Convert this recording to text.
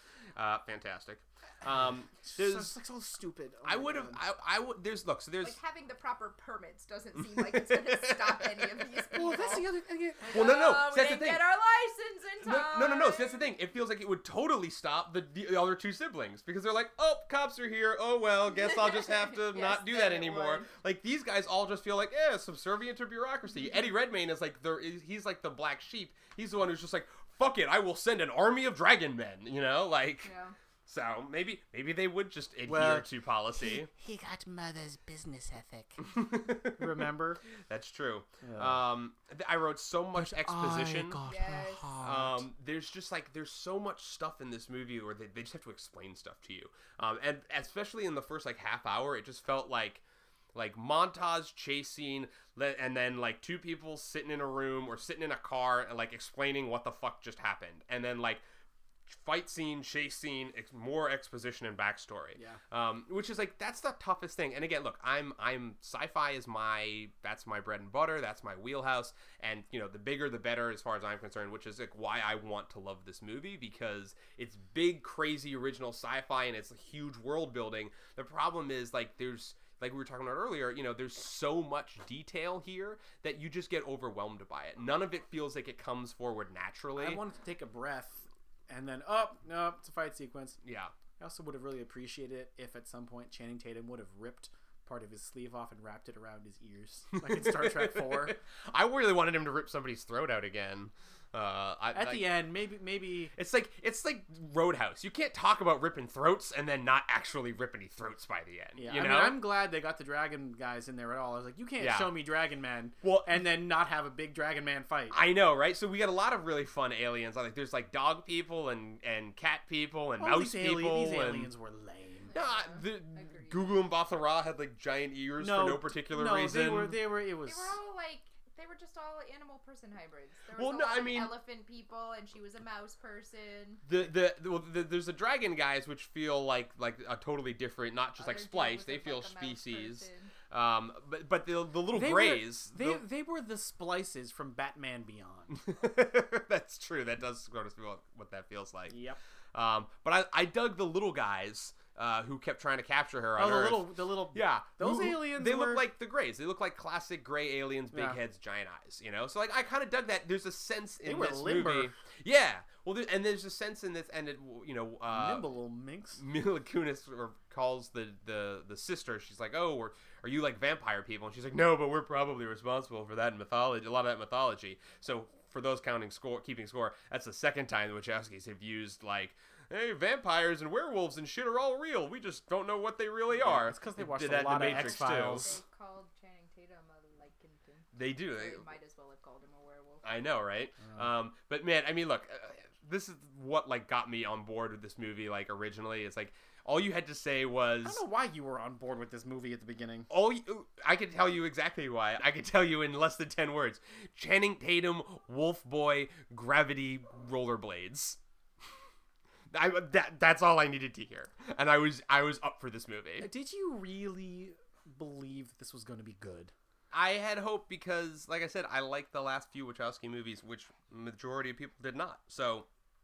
uh, fantastic. Um, there's, so, so stupid. Oh I my would have. God. I, I would. There's look. So there's. like having the proper permits doesn't seem like it's gonna stop any of these people. Well that's the other thing. Well, no, no. Uh, see, we that's the didn't thing. get our license in no, no, no, no. So that's the thing. It feels like it would totally stop the, the other two siblings because they're like, oh, cops are here. Oh well, guess I'll just have to Yes, not do then that it anymore. would. Like these guys all just feel like, yeah, subservient to bureaucracy. Mm-hmm. Eddie Redmayne is like there is he's like the black sheep. He's the one who's just like, fuck it, I will send an army of dragon men. You know, like Yeah. so maybe maybe they would just adhere Well, to policy. He got mother's business ethic. Remember? That's true. Yeah. Um, th- I wrote so much exposition. I got Yes. her heart. Um, there's just like there's so much stuff in this movie where they, they just have to explain stuff to you. Um, and especially in the first like half hour, it just felt like like montage chase scene, le- and then like two people sitting in a room or sitting in a car and like explaining what the fuck just happened, and then like fight scene, chase scene, ex- more exposition and backstory. Yeah. Um, which is like that's the toughest thing. And again, look, I'm I'm sci-fi is my that's my bread and butter, that's my wheelhouse, and you know the bigger the better as far as I'm concerned. Which is like why I want to love this movie because it's big, crazy, original sci-fi and it's huge world building. The problem is like there's like we were talking about earlier, you know, there's so much detail here that you just get overwhelmed by it. None of it feels like it comes forward naturally. I wanted to take a breath and then, oh, no, it's a fight sequence. yeah. I also would have really appreciated it if at some point Channing Tatum would have ripped part of his sleeve off and wrapped it around his ears, like in Star Trek 4. I really wanted him to rip somebody's throat out again. Uh, I, At like- the end, maybe, maybe. It's like it's like Roadhouse. You can't talk about ripping throats and then not actually rip any throats by the end. Yeah, you I know. mean, I'm glad they got the dragon guys in there at all. I was like, you can't Yeah. show me Dragon Man Well- and then not have a big Dragon Man fight. I know, right? So we got a lot of really fun aliens. Like there's like dog people and and cat people and All mouse Oh, these, ali- people these and. aliens were lame. Nah, the, Agreed. Gugu and Bothra had like giant ears for no particular no, reason. they were. They were. It was. They were all like they were just all animal person hybrids. There was Well, a no, lot I of mean- elephant people, and she was a mouse person. the the, the, well, the there's the dragon guys which feel like like a totally different, not just like Other dude splice. was They like feel a mouse species. person. Um, but but the the little They were- grays. They, the- they were the splices from Batman Beyond. That's true. That does sort of feel what that feels like. yep. Um, but I, I dug the little guys uh, who kept trying to capture her on Oh, the Earth. little, the little. yeah, Those Who- who- aliens They were- look like the Greys. They look like classic gray aliens, big Yeah. heads, giant eyes. You know, so like I kind of dug that. There's a sense in They were this limber. movie. Yeah. Well, there, and there's a sense in this, and it, you know, uh, nimble little minx. Mila Kunis or calls the, the, the sister. She's like, "Oh, we're, are you like vampire people?" And she's like, "No, but we're probably responsible for that in mythology. A lot of that mythology." So for those counting score, keeping score, that's the second time the Wachowskis have used like, "Hey, vampires and werewolves and shit are all real. We just don't know what they really are." it's 'cause they Did watched a that in The lot of Matrix, too. X-Files. They called Channing Tatum a lycanthrope. They do. They They- Uh. might as well have called him a werewolf. I know, right? Um, but man, I mean, look, uh, this is what like got me on board with this movie. Like originally, it's like all you had to say was. I don't know why you were on board with this movie at the beginning. All you, I can tell you exactly why. I can tell you in less than ten words. Channing Tatum, Wolf Boy, Gravity, Rollerblades. I, that, that's all I needed to hear, and I was I was up for this movie. Did you really believe this was going to be good? I had hope because, like I said, I liked the last few Wachowski movies, which majority of people did not. So